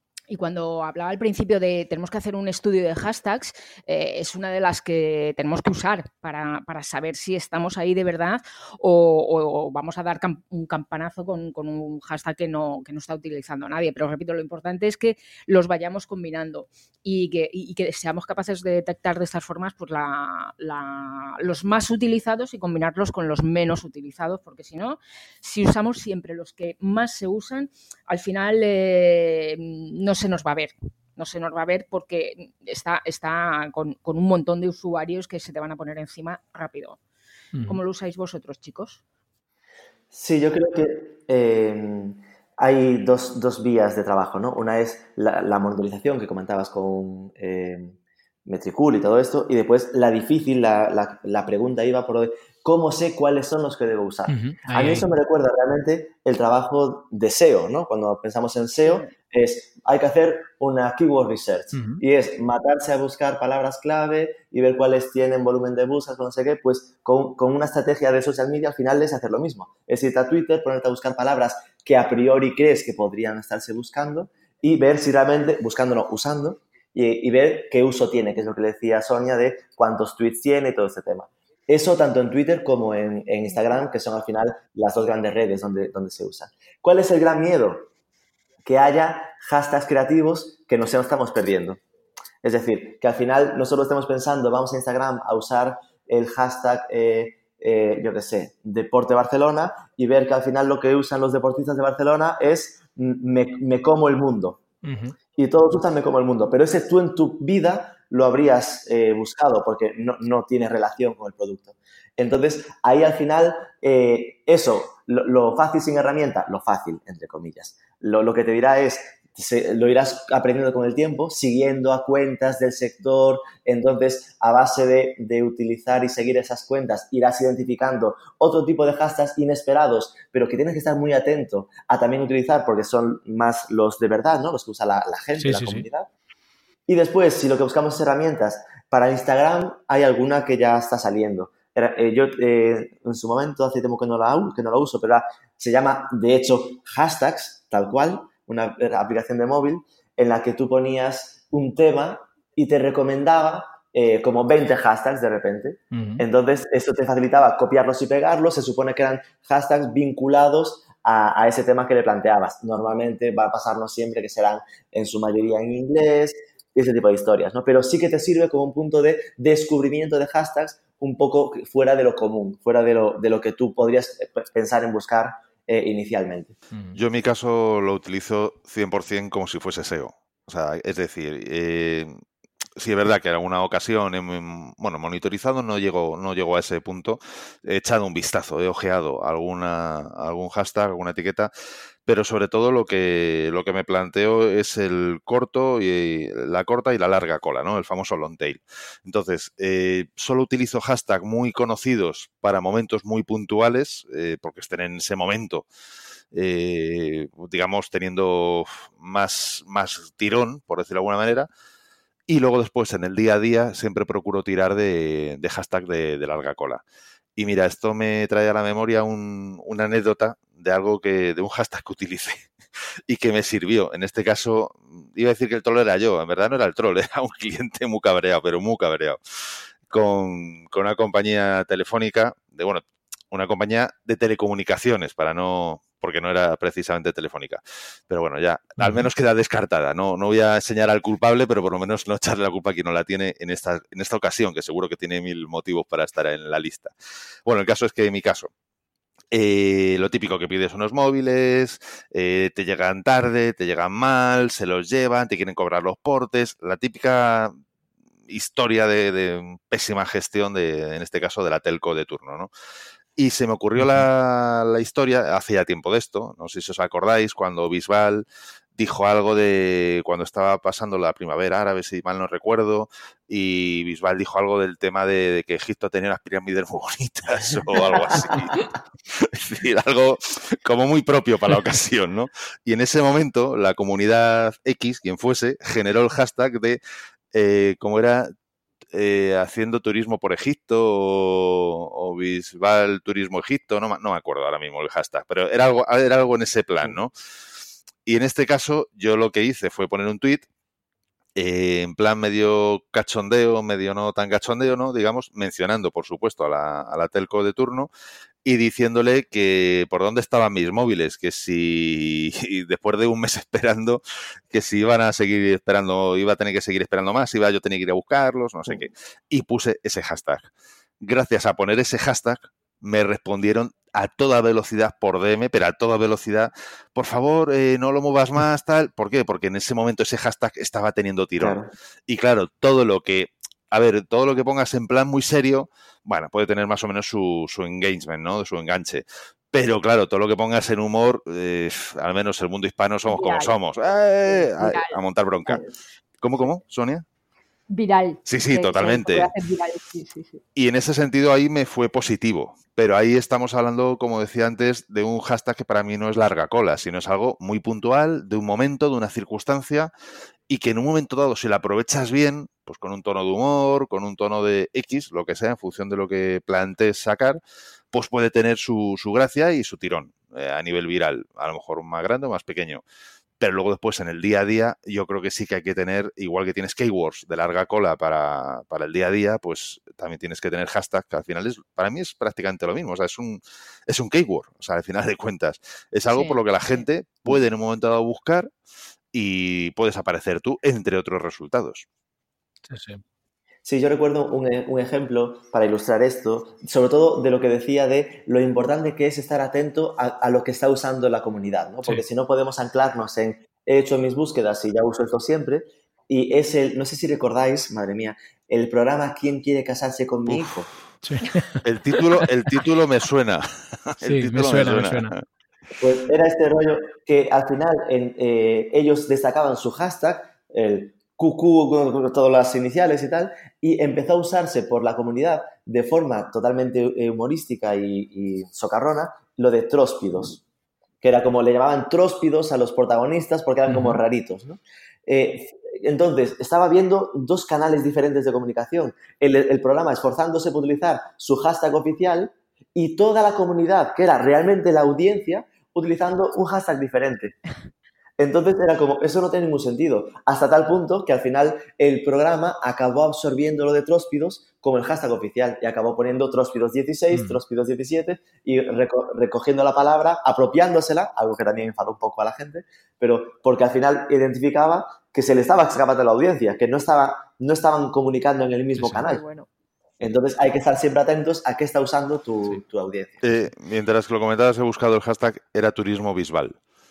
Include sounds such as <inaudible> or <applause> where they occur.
Y cuando hablaba al principio de tenemos que hacer un estudio de hashtags, eh, es una de las que tenemos que usar para, saber si estamos ahí de verdad o, vamos a dar un campanazo con, un hashtag que no, que no está utilizando nadie. Pero repito, lo importante es que los vayamos combinando y que, que seamos capaces de detectar de estas formas pues los más utilizados y combinarlos con los menos utilizados, porque si no, si usamos siempre los que más se usan, al final eh, no se nos va a ver. No se nos va a ver porque está, está con, un montón de usuarios que se te van a poner encima rápido. ¿Cómo lo usáis vosotros, chicos? Sí, yo creo que eh, hay dos, vías de trabajo, ¿no? Una es la, monitorización que comentabas con eh, Metricool y todo esto, y después la difícil, la, la pregunta iba por hoy, ¿cómo sé cuáles son los que debo usar? a mí eso me recuerda realmente el trabajo de SEO, ¿no? Cuando pensamos en SEO, es, hay que hacer una keyword research y es matarse a buscar palabras clave y ver cuáles tienen volumen de búsquedas, no sé qué, pues con, una estrategia de social media al final es hacer lo mismo. Es irte a Twitter, ponerte a buscar palabras que a priori crees que podrían estarse buscando y ver si realmente, buscándolo, usando, y, y ver qué uso tiene, que es lo que le decía Sonia de cuántos tweets tiene y todo este tema. Eso tanto en Twitter como en, Instagram, que son al final las dos grandes redes donde, donde se usa. ¿Cuál es el gran miedo? Que haya hashtags creativos que nos estamos perdiendo. Es decir, que al final nosotros estamos pensando, vamos a Instagram a usar el hashtag, eh, eh, yo qué sé, Deporte Barcelona y ver que al final lo que usan los deportistas de Barcelona es me, como el mundo. Y todos usan me como el mundo. Pero ese tú en tu vida lo habrías eh, buscado porque no, tiene relación con el producto. Entonces, ahí al final, eh, eso, lo, fácil sin herramienta, lo fácil, entre comillas. Lo, que te dirá es, lo irás aprendiendo con el tiempo, siguiendo a cuentas del sector, entonces a base de, de, utilizar y seguir esas cuentas irás identificando otro tipo de hashtags inesperados, pero que tienes que estar muy atento a también utilizar porque son más los de verdad, ¿no? Los que usa la, gente, la comunidad. Y después, si lo que buscamos es herramientas, para Instagram hay alguna que ya está saliendo. Eh, yo eh, en su momento, hace tiempo que no la, que no la uso, pero se llama, de hecho, hashtags, tal cual, una aplicación de móvil, en la que tú ponías un tema y te recomendaba eh, como 20 hashtags de repente. Entonces, eso te facilitaba copiarlos y pegarlos. Se supone que eran hashtags vinculados a, a, ese tema que le planteabas. Normalmente va a pasarnos siempre que serán en su mayoría en inglés, ese tipo de historias, ¿no? Pero sí que te sirve como un punto de descubrimiento de hashtags un poco fuera de lo común, fuera de lo, de lo que tú podrías eh, pensar en buscar eh, inicialmente. Yo en mi caso lo utilizo 100% como si fuese SEO. O sea, es decir, eh, sí es verdad que en alguna ocasión, bueno, monitorizado no llego, no llego a ese punto. He echado un vistazo, he ojeado alguna, algún hashtag, alguna etiqueta, pero sobre todo lo que, lo que me planteo es el corto y la corta y la larga cola, ¿no? El famoso long tail. Entonces, eh, solo utilizo hashtags muy conocidos para momentos muy puntuales, eh, porque estén en ese momento. Eh, digamos, teniendo más, más tirón, por decirlo de alguna manera, y luego después, en el día a día, siempre procuro tirar de, hashtag de, larga cola. Y mira, esto me trae a la memoria una anécdota de algo que, de un hashtag que utilicé <laughs> y que me sirvió. En este caso, iba a decir que el troll era yo, en verdad no era el troll, <laughs> era un cliente muy cabreado, pero muy cabreado, con, con una compañía telefónica, de bueno, una compañía de telecomunicaciones, para no, porque no era precisamente telefónica. Pero bueno, ya al menos queda descartada. No, no voy a enseñar al culpable, pero por lo menos no echarle la culpa a quien no la tiene en esta, en esta ocasión, que seguro que tiene mil motivos para estar en la lista. Bueno, el caso es que en mi caso, eh, lo típico que pides unos móviles, eh, te llegan tarde, te llegan mal, se los llevan, te quieren cobrar los portes, la típica historia de, de pésima gestión de, en este caso, de la telco de turno, ¿no? Y se me ocurrió la, historia, hace ya tiempo de esto, no sé si os acordáis, cuando Bisbal dijo algo de cuando estaba pasando la primavera árabe, si mal no recuerdo, y Bisbal dijo algo del tema de, que Egipto tenía unas pirámides muy bonitas <laughs> o algo así. es decir, algo como muy propio para la ocasión, ¿no? Y en ese momento la comunidad X, quien fuese, generó el hashtag de, eh, como era, eh, haciendo turismo por Egipto o, Bisbal Turismo Egipto, no, no, me acuerdo ahora mismo el hashtag, pero era algo, era algo en ese plan, ¿no? Y en este caso, yo lo que hice fue poner un tweet eh, en plan medio cachondeo, medio no tan cachondeo, ¿no? Digamos, mencionando, por supuesto, a la, a la telco de turno y diciéndole que por dónde estaban mis móviles, que si <laughs> después de un mes esperando, que si iban a seguir esperando, iba a tener que seguir esperando más, iba yo a tener que ir a buscarlos, no sé qué. Y puse ese hashtag. Gracias a poner ese hashtag, me respondieron a toda velocidad por DM, pero a toda velocidad, por favor, eh, no lo muevas más, tal. ¿Por qué? Porque en ese momento ese hashtag estaba teniendo tirón. Claro. Y claro, todo lo que, a ver, todo lo que pongas en plan muy serio, bueno, puede tener más o menos su, su engagement, ¿no? Su enganche. Pero claro, todo lo que pongas en humor, eh, al menos el mundo hispano somos como somos. ¡Eh! a, montar bronca. ¿Cómo, cómo, Sonia? Viral. Sí, sí, totalmente. viral, sí, sí. Y en ese sentido ahí me fue positivo. Pero ahí estamos hablando, como decía antes, de un hashtag que para mí no es larga cola, sino es algo muy puntual, de un momento, de una circunstancia, y que en un momento dado, si la aprovechas bien, pues con un tono de humor, con un tono de X, lo que sea, en función de lo que plantees sacar, pues puede tener su, su gracia y su tirón eh, a nivel viral, a lo mejor más grande o más pequeño. Pero luego después en el día a día, yo creo que sí que hay que tener, igual que tienes keywords de larga cola para, para el día a día, pues también tienes que tener hashtag, que al final es, para mí es prácticamente lo mismo. O sea, es un, es un keyword, o sea, al final de cuentas. Es algo Sí, por lo que la gente puede en un momento dado buscar y puedes aparecer tú, entre otros resultados. Sí, sí. Sí, yo recuerdo un, e- un ejemplo para ilustrar esto, sobre todo de lo que decía de lo importante que es estar atento a, a lo que está usando la comunidad, ¿no? Porque Sí. si no podemos anclarnos en he hecho mis búsquedas y ya uso esto siempre, y es el, no sé si recordáis, madre mía, el programa ¿Quién quiere casarse con mi hijo? Sí, <laughs> El título, el título me suena. <laughs> El Sí, me título suena, me suena. Pues era este rollo que al final en, eh, ellos destacaban su hashtag, el QQ con, todas las iniciales y tal, y empezó a usarse por la comunidad de forma totalmente eh, humorística y, y socarrona lo de tróspidos, que era como le llamaban tróspidos a los protagonistas porque eran como raritos, ¿no? Eh, entonces, estaba viendo dos canales diferentes de comunicación. El, el programa esforzándose por utilizar su hashtag oficial y toda la comunidad, que era realmente la audiencia, utilizando un hashtag diferente. <laughs> Entonces era como, eso no tiene ningún sentido. Hasta tal punto que al final el programa acabó absorbiendo lo de Tróspidos como el hashtag oficial y acabó poniendo Tróspidos 16, Mm. Tróspidos 17 y reco- recogiendo la palabra, apropiándosela, algo que también enfadó un poco a la gente, pero porque al final identificaba que se le estaba escapando a la audiencia, que no, estaba, no estaban comunicando en el mismo canal. Bueno. Entonces hay que estar siempre atentos a qué está usando tu, Sí. tu audiencia. Eh, mientras que lo comentabas, he buscado el hashtag era turismo bisbal.